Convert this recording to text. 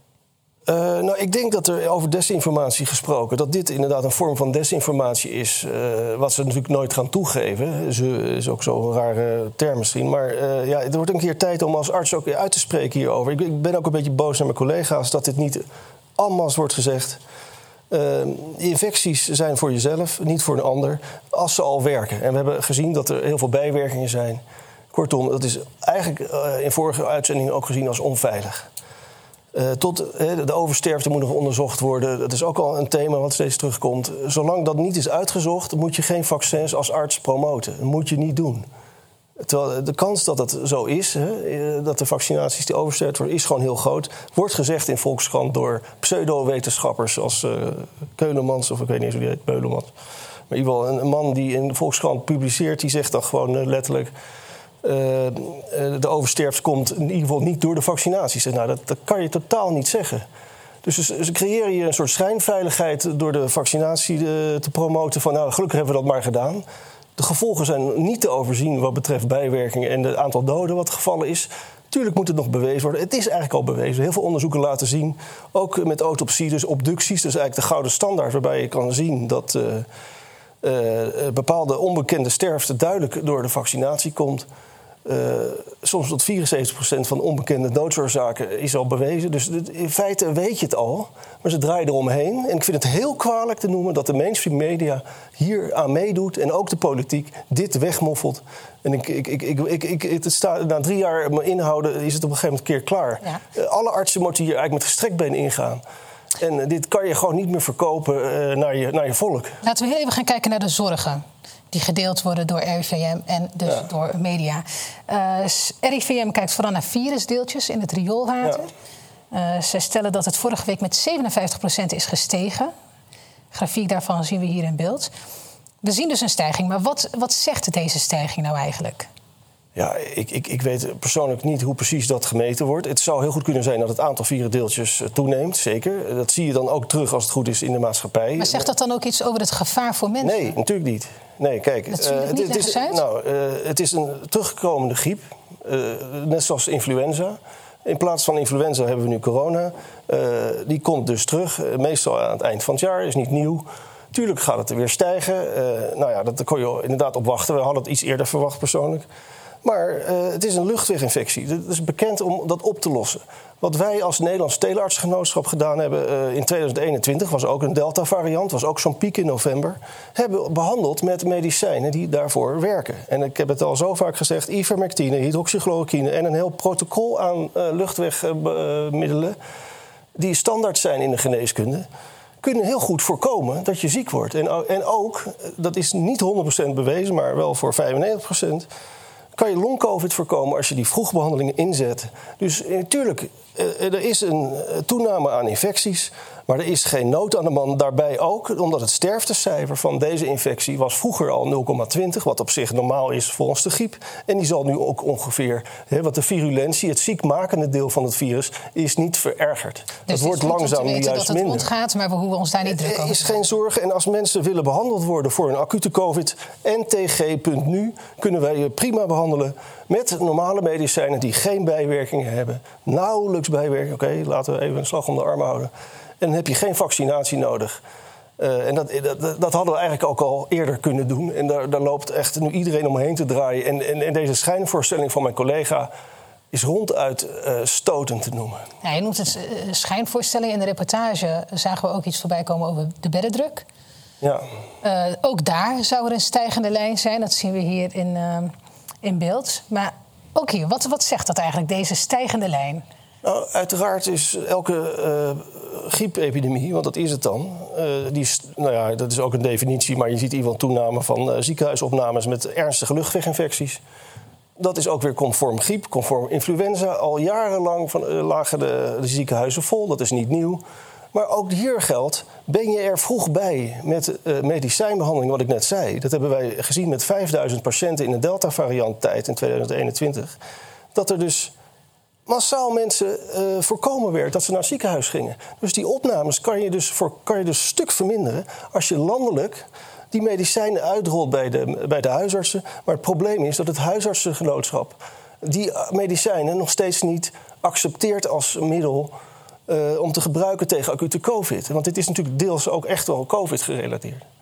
Uh, nou, ik denk dat er over desinformatie gesproken, dat dit inderdaad een vorm van desinformatie is, uh, wat ze natuurlijk nooit gaan toegeven. Ze is ook zo'n rare term misschien. Maar uh, ja, het wordt een keer tijd om als arts ook uit te spreken hierover. Ik, ik ben ook een beetje boos naar mijn collega's dat dit niet allemaal wordt gezegd. Infecties zijn voor jezelf, niet voor een ander, als ze al werken. En we hebben gezien dat er heel veel bijwerkingen zijn. Kortom, dat is eigenlijk in vorige uitzendingen ook gezien als onveilig. Uh, tot de oversterfte moet nog onderzocht worden. Dat is ook al een thema wat steeds terugkomt. Zolang dat niet is uitgezocht, moet je geen vaccins als arts promoten. Dat moet je niet doen. Terwijl de kans dat dat zo is, eh, dat de vaccinaties die oversterft worden, is gewoon heel groot. Wordt gezegd in Volkskrant door pseudo-wetenschappers als uh, Keulemans, of ik weet niet hoe die heet, Peulemans. Maar in ieder geval een, man die in Volkskrant publiceert, die zegt dan gewoon letterlijk... Uh, de oversterft komt in ieder geval niet door de vaccinaties. Nou, dat, dat kan je totaal niet zeggen. Dus ze, creëren hier een soort schijnveiligheid door de vaccinatie te promoten. Van nou, gelukkig hebben we dat maar gedaan. De gevolgen zijn niet te overzien wat betreft bijwerkingen en het aantal doden wat gevallen is. Tuurlijk moet het nog bewezen worden. Het is eigenlijk al bewezen. Heel veel onderzoeken laten zien, ook met autopsie, dus obducties, dus eigenlijk de gouden standaard waarbij je kan zien dat bepaalde onbekende sterfte duidelijk door de vaccinatie komt. Uh, soms tot 74% van onbekende doodsoorzaken is al bewezen. Dus in feite weet je het al. Maar ze draaien eromheen. En ik vind het heel kwalijk te noemen dat de mainstream media hier aan meedoet. En ook de politiek dit wegmoffelt. En ik, ik, ik, ik, ik, het staat, na drie jaar me inhouden is het op een gegeven moment keer klaar. Ja. Uh, alle artsen moeten hier eigenlijk met gestrekt been ingaan. En dit kan je gewoon niet meer verkopen uh, naar, je, naar je volk. Laten we heel even gaan kijken naar de zorgen die gedeeld worden door RIVM en dus ja. door media. Uh, RIVM kijkt vooral naar virusdeeltjes in het rioolwater. Ja. Uh, ze stellen dat het vorige week met 57% is gestegen. Grafiek daarvan zien we hier in beeld. We zien dus een stijging, maar wat, wat zegt deze stijging nou eigenlijk? Ja, ik, ik, ik weet persoonlijk niet hoe precies dat gemeten wordt. Het zou heel goed kunnen zijn dat het aantal vierendeeltjes toeneemt, zeker. Dat zie je dan ook terug als het goed is in de maatschappij. Maar zegt dat dan ook iets over het gevaar voor mensen? Nee, natuurlijk niet. Nee, kijk, dat uh, het, het, is, nou, uh, het is een terugkomende griep, uh, net zoals influenza. In plaats van influenza hebben we nu corona. die komt dus terug, meestal aan het eind van het jaar, is niet nieuw. Tuurlijk gaat het weer stijgen. nou ja, dat kon je inderdaad op wachten. We hadden het iets eerder verwacht persoonlijk. Maar uh, het is een luchtweginfectie. Het is bekend om dat op te lossen. Wat wij als Nederlands Teleartsgenootschap gedaan hebben uh, in 2021... was ook een Delta-variant, was ook zo'n piek in november... hebben behandeld met medicijnen die daarvoor werken. En ik heb het al zo vaak gezegd... ivermectine, hydroxychloroquine en een heel protocol aan uh, luchtwegmiddelen... die standaard zijn in de geneeskunde kunnen heel goed voorkomen dat je ziek wordt. En, en ook, dat is niet 100% bewezen, maar wel voor 95% kan je long-covid voorkomen als je die vroegbehandelingen inzet. Dus natuurlijk, eh, eh, er is een eh, toename aan infecties. Maar er is geen nood aan de man. Daarbij ook omdat het sterftecijfer van deze infectie was vroeger al 0,20, wat op zich normaal is volgens de griep. En die zal nu ook ongeveer, hè, want de virulentie, het ziekmakende deel van het virus, is niet verergerd. Dus het wordt langzaam nu juist dat het minder. Ontgaat, maar we hoeven ons daar niet druk over Er is geen zorg. En als mensen willen behandeld worden voor een acute COVID, ntg.nu kunnen wij je prima behandelen met normale medicijnen die geen bijwerkingen hebben. Nauwelijks bijwerkingen. Oké, laten we even een slag om de arm houden. En dan heb je geen vaccinatie nodig. Uh, en dat, dat, dat, hadden we eigenlijk ook al eerder kunnen doen. En daar, daar loopt echt nu iedereen omheen te draaien. En, en, en deze schijnvoorstelling van mijn collega is ronduit uh, stotend te noemen. Ja, je noemt het uh, schijnvoorstelling. In de reportage zagen we ook iets voorbij komen over de beddendruk. Ja. Ook daar zou er een stijgende lijn zijn. Dat zien we hier in, in beeld. Maar ook hier, wat, wat zegt dat eigenlijk, deze stijgende lijn? Nou, uiteraard is elke griepepidemie, want dat is het dan. die is, nou ja, dat is ook een definitie, maar je ziet geval toename van ziekenhuisopnames met ernstige luchtweginfecties dat is ook weer conform griep, conform influenza. Al jarenlang van, lagen de, ziekenhuizen vol, dat is niet nieuw. Maar ook hier geldt, ben je er vroeg bij met medicijnbehandeling, wat ik net zei. Dat hebben wij gezien met 5000 patiënten in de Delta-variant tijd in 2021. Dat er dus massaal mensen uh, voorkomen werd dat ze naar het ziekenhuis gingen. Dus die opnames kan je dus, voor, kan je dus stuk verminderen als je landelijk die medicijnen uitrolt bij de, bij de huisartsen. Maar het probleem is dat het huisartsengenootschap die medicijnen nog steeds niet accepteert als middel uh, om te gebruiken tegen acute COVID. Want dit is natuurlijk deels ook echt wel COVID gerelateerd.